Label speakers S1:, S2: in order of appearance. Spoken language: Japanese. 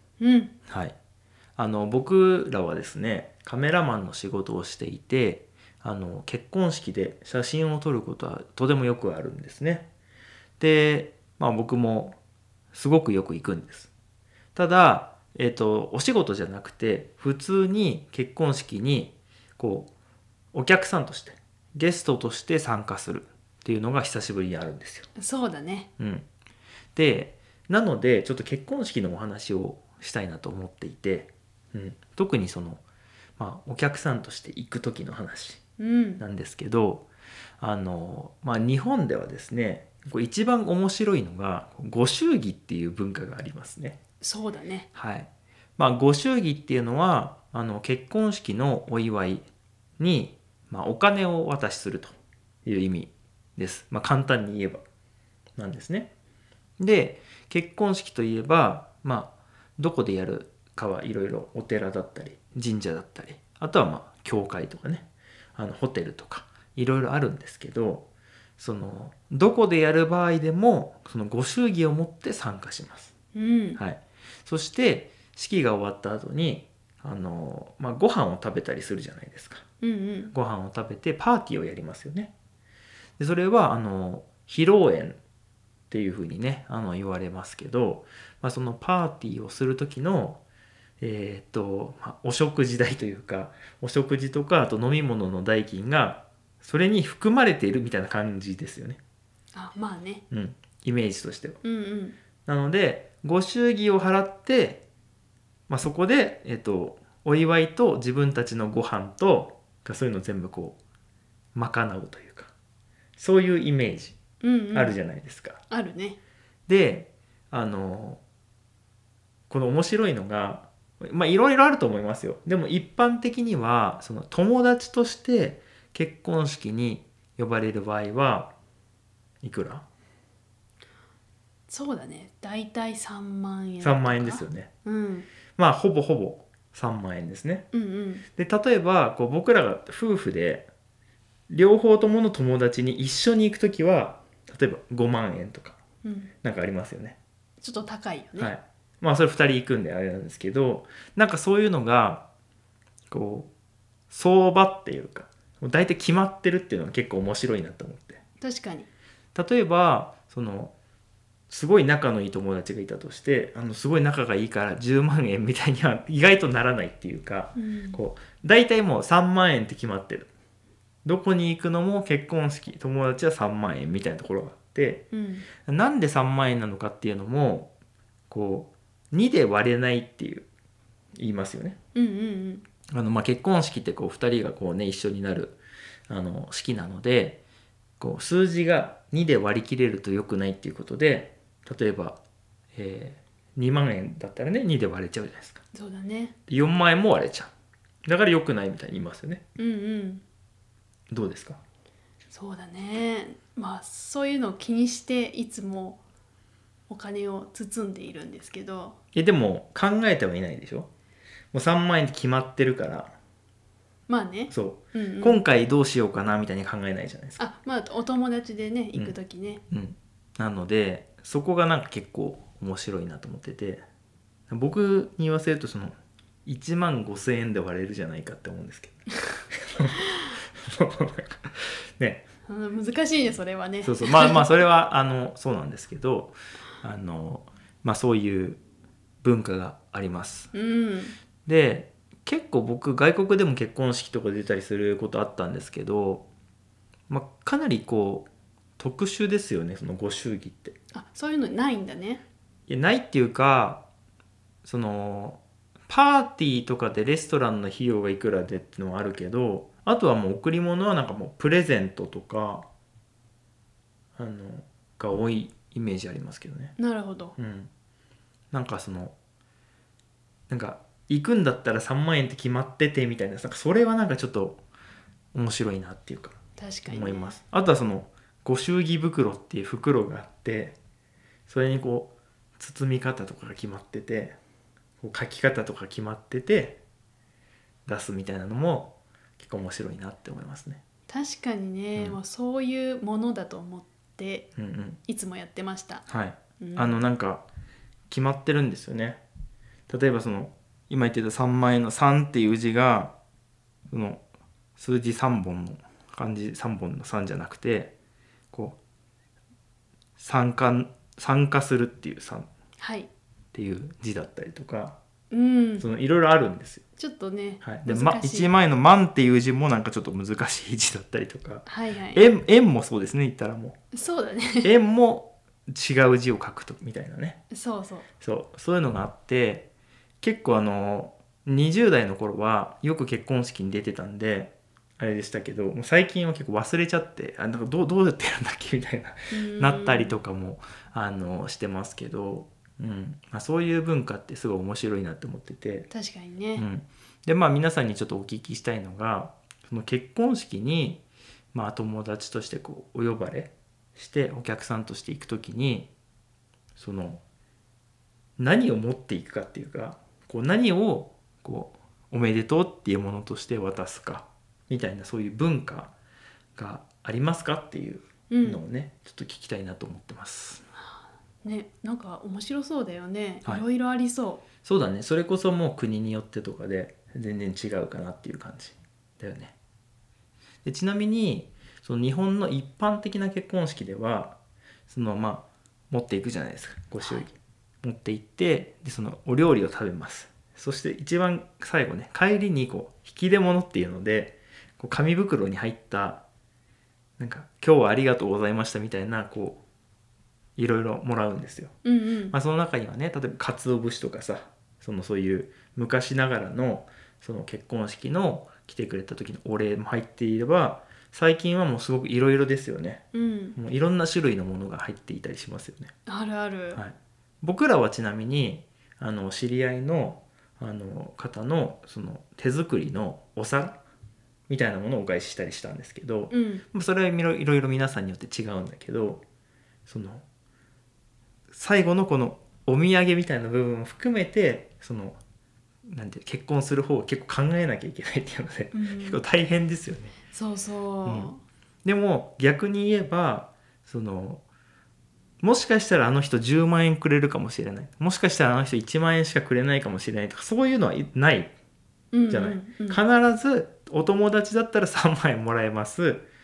S1: うん。
S2: はい。あの、僕らはですね、カメラマンの仕事をしていて、あの、結婚式で写真を撮ることはとてもよくあるんですね。で、まあ僕もすごくよく行くんです。ただ、えっ、と、お仕事じゃなくて、普通に結婚式に、こう、お客さんとして、ゲストとして参加するっていうのが久しぶりにあるんですよ。
S1: そうだね。
S2: うん、でなのでちょっと結婚式のお話をしたいなと思っていて、うん、特にその、まあ、お客さんとして行く時の話
S1: うん
S2: な。んですけどあの、まあ、日本ではですねこう一番面白いのがご祝儀っていう文化がありますね。
S1: そうだね。
S2: はいまあ、ご祝儀っていうのはあの結婚式のお祝いに、まあ、お金をお渡しするという意味です、まあ、簡単に言えばなんですねで結婚式といえば、まあ、どこでやるかはいろいろお寺だったり神社だったりあとはまあ教会とかねあのホテルとかいろいろあるんですけどそのどこでやる場合でもそのご祝儀を持って参加します
S1: うん。
S2: はい、そして式が終わった後にあのまあ、ご飯を食べたりするじゃないですか
S1: うんうん。
S2: ご飯を食べてパーティーをやりますよねでそれはあの披露宴っていうふうにねあの言われますけど、まあ、そのパーティーをする時のえーっと、まあお食事代というかお食事とかあと飲み物の代金がそれに含まれているみたいな感じですよね、
S1: あ、まあね。
S2: うん、イメージとしては。
S1: うんうん。
S2: なのでご祝儀を払って、まあ、そこで、えっとお祝いと自分たちのご飯とそういうの全部こう賄うというかそういうイメージ
S1: うん、うん。
S2: あるじ
S1: ゃ
S2: ゃないですか。
S1: ん。あるね。
S2: であのこの面白いのがまあいろいろあると思いますよ。でも一般的にはその友達として結婚式に呼ばれる場合はいくら
S1: そうだね。だいたい三万円。
S2: ?3 万円ですよ。ね。
S1: うん。
S2: まあほぼほぼ3万円ですね。
S1: うんうん。
S2: で例えばこう僕らが夫婦で両方ともの友達に一緒に行く時は例えば5万円とか
S1: うん。
S2: なんかありますよね。
S1: ちょっと高いよね。
S2: はい、まあそれ2人行くんであれなんですけどなんかそういうのがこう相場っていうかもう大体決まってるっていうのが結構面白いなと思って。
S1: 確かに。
S2: 例えばそのすごい仲のいい友達がいたとしてあのすごい仲がいいから10万円みたいには意外とならないっていうか。
S1: うん。
S2: こう大体もう3万円って決まってるどこに行くのも結婚式友達は3万円みたいなところがあって
S1: うん。
S2: なんで3万円なのかっていうのもこう2で割れないっていう言いますよね
S1: うんうん
S2: あのまあ結婚式ってこう2人がこうね一緒になるあの式なのでこう数字が2で割り切れると良くないっていうことで例えば、えー2万円だったらね2で割れちゃうじゃないですか
S1: うん。そうだね。
S2: 4万円も割れちゃうだから良くないみたいに言いますよね
S1: うんうん。
S2: どうですか
S1: そうだね。まあそういうのを気にしていつもお金を包んでいるんですけど、
S2: えでも考えてはいないでしょもう3万円って決まってるから
S1: まあね。
S2: そうう、
S1: んうん。
S2: 今回どうしようかなみたいに考えないじゃないですか、
S1: あまあお友達でね行く時ね、
S2: うん、なのでそこがなんか結構面白いなと思ってて僕に言わせるとその1万5千円で割れるじゃないかって思うんですけどそうなんかね
S1: うん難しいねそれはね
S2: そうそうまあまあそれはあのそうなんですけどあのまあそういう文化があります
S1: うん
S2: で結構僕外国でも結婚式とか出たりすることあったんですけど、まあ、かなりこう特殊ですよねそのご祝儀って。
S1: あそういうのないんだね
S2: いやないっていうかそのパーティーとかでレストランの費用がいくらでってのはあるけどあとはもう贈り物はなんかもうプレゼントとかあのが多いイメージありますけどね。
S1: なるほど
S2: うん、なんかそのなんか行くんだったら3万円って決まっててみたいななんかそれはなんかちょっと面白いなっていうか
S1: 確かにね、
S2: 思います、あとはそのご祝儀袋っていう袋があってそれにこう包み方とかが決まっててこう書き方とか決まってて出すみたいなのも結構面白いなって思いますね
S1: 確かにね、
S2: うん
S1: まあ、そういうものだと思って
S2: うんうん
S1: いつもやってました、
S2: はい、
S1: うん
S2: あのなんか決まってるんですよね例えばその今言ってた3万円の3っていう字がその数字3本の漢字3本の3じゃなくてこう参加参加するっていう3っ
S1: はい
S2: ていう字だったりとか
S1: うん
S2: そのいろいろあるんですよ、
S1: ちょっとね、
S2: はい、で、ま、
S1: 難しい
S2: 1万円の「万」っていう字もなんかちょっと難しい字だったりとか
S1: はいはい
S2: 円円もそうですね言ったらも
S1: そうだね
S2: う円も違う字を書くとみたいなね
S1: そうそう
S2: そうそういうのがあって結構あの20代の頃はよく結婚式に出てたんであれでしたけどもう最近は結構忘れちゃってあなんかどうどうやってやるんだっけみたいな
S1: うん
S2: なったりとかもあのしてますけど、うんまあ、そういう文化ってすごい面白いなって思ってて、
S1: 確かに
S2: う
S1: ね、
S2: ん、でまあ皆さんにちょっとお聞きしたいのがその結婚式に、まあ、友達としてこうお呼ばれしてお客さんとして行く時にその何を持っていくかっていうかこう何をこうおめでとうっていうものとして渡すかみたいなそういう文化がありますかっていう
S1: うん
S2: のをね、ちょっと聞きたいなと思ってます。
S1: ねなんか面白そうだよね、
S2: はい
S1: いろいろありそ
S2: そうだねそれこそもう国によってとかで全然違うかなっていう感じだよねでちなみにその日本の一般的な結婚式ではそのまあ持っていくじゃないですかご祝儀、
S1: はい
S2: 持って行ってでそのお料理を食べますそして一番最後ね帰りにこう引き出物っていうのでこう紙袋に入ったなんか「今日はありがとうございました」みたいなこういろいろもらうんですよ
S1: ううんうん、
S2: まあ、その中にはね例えば鰹節とかさそのそういう昔ながらのその結婚式の来てくれた時のお礼も入っていれば最近はもうすごくいろいろですよね
S1: うん
S2: もういろんな種類のものが入っていたりしますよね、
S1: あるある、
S2: はい、僕らはちなみにあの知り合いのあの方のその手作りのお皿みたいなものをお返ししたりしたんですけど、
S1: うん
S2: まあそれはいろいろいろ皆さんによって違うんだけどその最後のこのお土産みたいな部分も含めてそのなんていう結婚する方を結構考えなきゃいけないっていうので、
S1: うん
S2: 結構大変ですよね。
S1: そうそう、
S2: うんでも逆に言えばそのもしかしたらあの人10万円くれるかもしれないもしかしたらあの人1万円しかくれないかもしれないとかそういうのはない
S1: うんうん
S2: じゃない、
S1: うん
S2: 必ずお友達だったら3万円もらえます